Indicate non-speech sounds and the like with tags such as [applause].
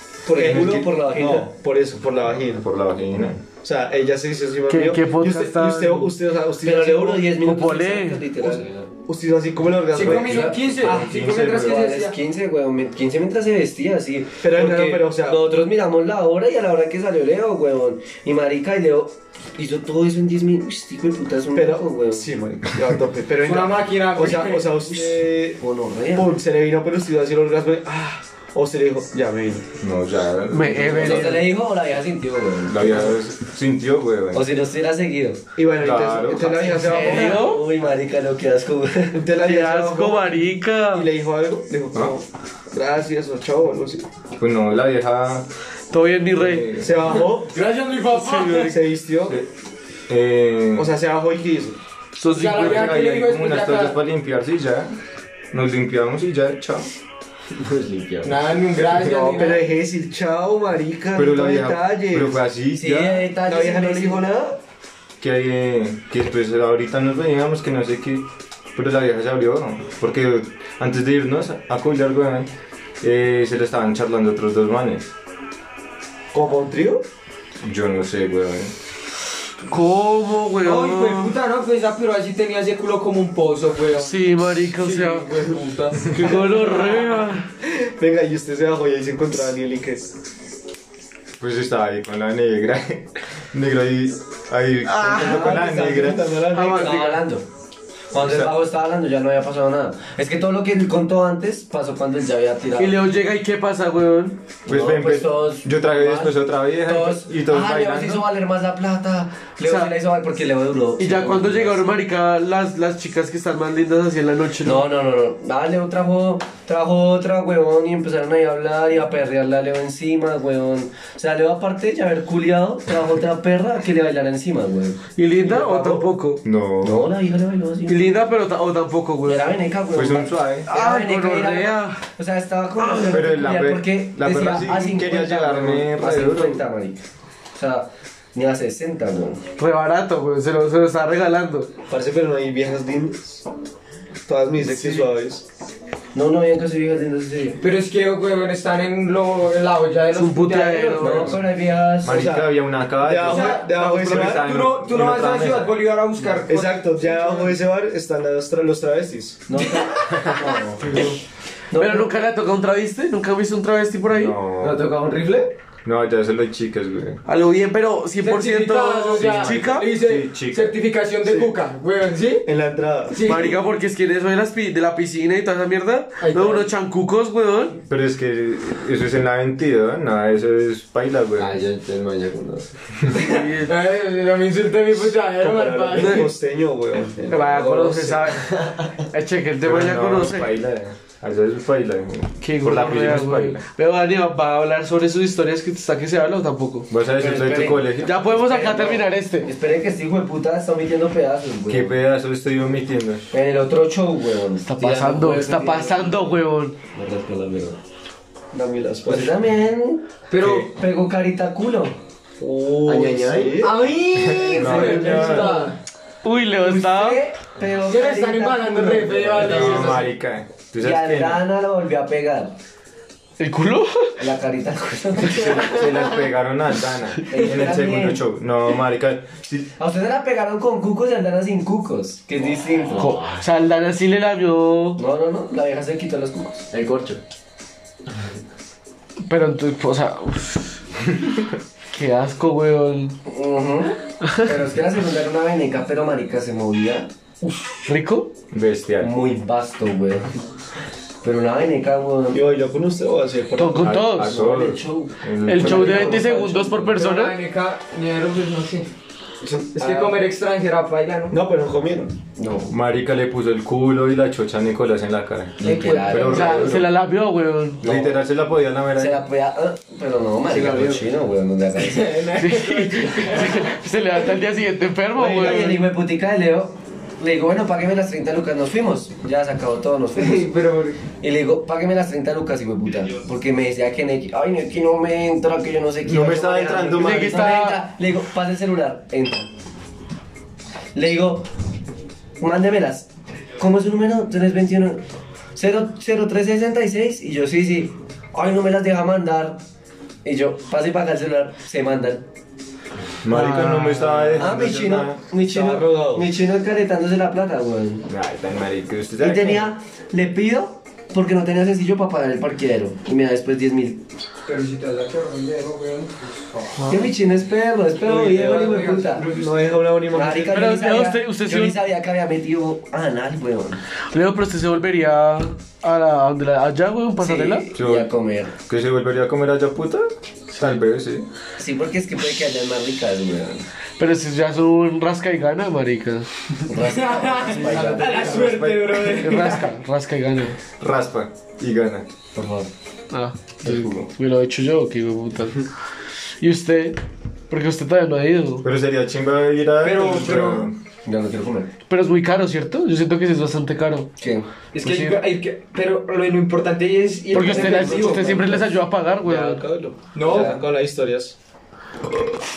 ¿Por el Eh, culo o por la vagina? No, por eso, por la vagina. Por la vagina. O sea, ella se hizo encima ¿Qué- mío. qué y podcast usted, y tan- usted, usted, o sea, usted Pero hizo le así duró como- 10 minutos. Copolé. exactos, literal. Usted hizo así como el orgasmo. 5 de- minutos 15. Ah, 5 mientras que Pero se a las decía. 15, weón, 15 mientras se vestía así. Pero, Porque no, pero, o sea- nosotros miramos la hora y a la hora que salió Leo, weón. Y Marica y Leo hizo todo eso en 10 minutos. Uy, este hijo de puta es un Pero, loco, weón. sí, marica, ya a tope. Pero Es una venga, máquina, o sea, o sea, usted, Gonorrea. pum, se le vino, pero usted hizo así el orgasmo. de, Ah, o se le dijo, ya, me vino. No, ya. Me he O sea, usted venido. le dijo o la vieja sintió, weón. La vieja sintió, weón. O si no hubiera seguido. Y bueno, entonces- Claro. entonces, la vieja se bajó. ¿Yo? Uy, Marica, no, qué asco, weón. Entonces la Qué vieja se asco, bajó marica. y le dijo algo. Le dijo, como, gracias, o chao, o algo así. Pues no, la vieja. Todo bien, mi rey. eh, Se bajó, Gracias, mi papá. se vistió. eh, O sea, se bajó y ¿qué hizo? Son Ya, Creo que ya. 50. había le digo, ahí como escucha unas acá. toallas para limpiarse y ya. Nos limpiamos y ya, chao. Pues limpiado. Nada, ni un gran. No, ni pero nada. dejé de decir chao, marica. Pero no la vieja. detalles. Pero fue así, Sí, ya. de detalles La vieja no le imbécil. dijo nada. que, eh, que pues ahorita nos veíamos, que no sé qué, pero la vieja se abrió, porque antes de irnos a cuidar, weón, eh, se le estaban charlando otros dos manes. ¿Como para un trío? Yo no sé, weón. ¿Cómo, Ay, güey, weón? puta, no, pues esa piroa sí tenía ese culo como un pozo, weón. Sí, marica, o sea, güey, puta. qué gonorrea. Venga, y usted se bajó y ahí se encontraba Daniel y qué. Pues estaba ahí con la negra, [laughs] negro ahí, ahí, Ah, con la negra. Estaba hablando. Cuando el vago estaba hablando ya no había pasado nada. Es que todo lo que él contó antes pasó cuando él ya había tirado. Y Leo llega y ¿qué pasa, weón? Pues No, ven, pues pues, todos yo traje van, después otra vieja Todos, y todos ah, Leo se bailando. hizo valer más la plata. Leo O sea, se la hizo valer porque Leo duró. Y ya cuando llegaron, marica, las, las chicas que están más lindas así en la noche, ¿no? No, no, no, no. Ah, Leo trajo, trajo otra, weón, y empezaron ahí a hablar y a perrearle a Leo encima, weón. O sea, Leo, aparte de haber culiado, trajo otra perra que le bailara encima, weón. ¿Y linda o tampoco? No, No, la hija le bailó ¿Y así. linda pero ta- o tampoco, weón? Era veneca, weón. pues un suave. Era Ay, veneca, era- gonorrea. O sea, estaba con Ah. la pero la per- porque la decía perra "Ah, sí a 50, quería llegarme weón, a re duro. 50, marica. O sea, ni a 60, weón. Re barato, weón, se lo, se lo está regalando. Parece, pero no hay viejas lindas. Todas mis sexy suaves. No, no habían casi viejas lindas en serio. Pero es que, weón, están en, lo, en la olla de Es los un puteaderos, puteadero, weón. pues, No, pero hay viejas. Marica, había una calle. ya, O sea, de abajo de vamos ese bar. progresando. Tú no, tú no Una vas a otra Ciudad mesa. Bolívar a buscar. Exacto, ya abajo de ese bar están las tra- los travestis. No, no, no. No, ¿Pero nunca le ha tocado un travesti? ¿Nunca viste un travesti por ahí? No, tocaba un rifle? no, ya solo hay chicas, güey. A lo bien, pero 100% Certificado, o sea, chica. Dice, Sí, chica. certificación de cuca, weón, ¿sí? En la entrada. Sí. Marica, porque es que en eso de, las pi- de la piscina y toda esa mierda, Ahí no, está. unos chancucos, weón. Pero es que eso es en la 22, nada, eso es paila, güey. Ah, ya te mañana con dos. Y- Ay, no Eh, me insulte mi puchadero, Comparado mal [laughs] con costeño, weón. Pero ya conoce, sabe. Eche, que el tema ya conoce. Paila, allá es paila. güey. Qué Por la piscina gonorrea, es güey. paila. Pero Dani, ¿va a hablar sobre sus historias que está que se habla o tampoco? ¿Vas a decir de tu espere. colegio? Ya podemos acá terminar este. Esperen que este hijo de puta está omitiendo pedazos, weón. ¿Qué pedazo estoy omitiendo? En el otro show, weón. Está pasando, está pasando, weón. Dame las Pues patas. yo también. Pero, Pegó carita a culo. Ay, ay, ay. ¿sí? ¡Ay! No, Se- puta, Uy, Leo está. Usted pegó ya me están carita a embalando culo. re feo, vale. No, marica. ¿Tú Y a sabes que Dana la volvió a pegar. ¿El [laughs] culo? La carita a culo. Se las pegaron a Dana en el También. segundo show. No, marica. sí, A ustedes la pegaron con cucos y a Dana sin cucos. Que es distinto. Jo, O sea, el Dani sí le labió. No, no, no. La vieja se quitó los cucos. El corcho. Pero entonces, pues, o sea. uf. [laughs] Qué asco, weón. Ujú. Pero es que la segunda era una veneca, pero marica se movía. ¿Rico? Bestial. Muy vasto, weón. Pero una veneca, weón. ¿Y bailó con usted o así? To- Con A- a todos. todos. El show. El show de 20 segundos por pero, persona. marica, ñero, pues, no sé. Es que comer extranjera paila, ¿no? No, pero no comieron. No. Marica le puso el culo y la chocha a Nicolás en la cara. Literal. Pero O sea, se la labió, [laughs] weón. Literal se la podía lamer Se ahí. la podía, ah, pero no, marica, la vio. cochino, weón, donde aparece. Sí. Se, se levanta el día siguiente enfermo, Oiga, y el hijo weón. de putica de Leo, le digo, bueno, págueme las 30 lucas, nos fuimos. Ya se acabó todo, nos [laughs] fuimos. [laughs] Sí, pero, Y le digo, págueme las 30 lucas, hijo de puta. Porque me decía que, Neki, ay, no, que no me entra, que yo no sé qué. No me yo estaba manejando, entrando, que no me marica. entra". Le digo, pasa el celular, entra. Le digo, mándemelas. ¿Cómo es su número? 321. 0 0366. Y yo, sí, sí. Ay, no me las deja mandar. Y yo, pase para acá el celular, se mandan. Marica Pues, no me estaba dejando. Ah, mi hacer chino, nada. mi chino, rogado. mi chino encaretándose la plata, weón. Ay, tan marica. ¿Usted Y sabe tenía, le pido porque no tenía sencillo para pagar el parqueadero. Y me da después 10 mil. pero si te la quiero dinero, weón. Que mi chino es perro, es perro viejo, hijo de puta. No deja una bonita Marica, Pero, yo ni usted- sabía- usted- usted yo sí- ni sabía que había metido anal, weón. Leo, pero usted se volvería a la, a donde la- allá, weón, pasarela. Sí, y a comer. ¿Que se volvería a comer allá puta? Tal vez, sí. Sí, porque es que puede que hayan más ricas, weón. Pero si ya es un rasca y gana, marica. A la suerte, [laughs] brother. Rasca, rasca y gana. Raspa y gana. Por favor. Ah, me lo he hecho yo, que hijo de puta. Y usted, Porque usted todavía no ha ido. Pero sería chimba ir a. Pero- Elvis, pero- weón. Ya no quiero comer. Pero es muy caro, ¿cierto? Yo siento que sí es bastante caro. Sí. Es Pues que, hay sí. que- hay que- pero lo, lo importante es ir Porque con usted, las- efectivo, usted man. siempre les ayuda a pagar, güey. Ya, acábalo. No. Ya, Con las historias.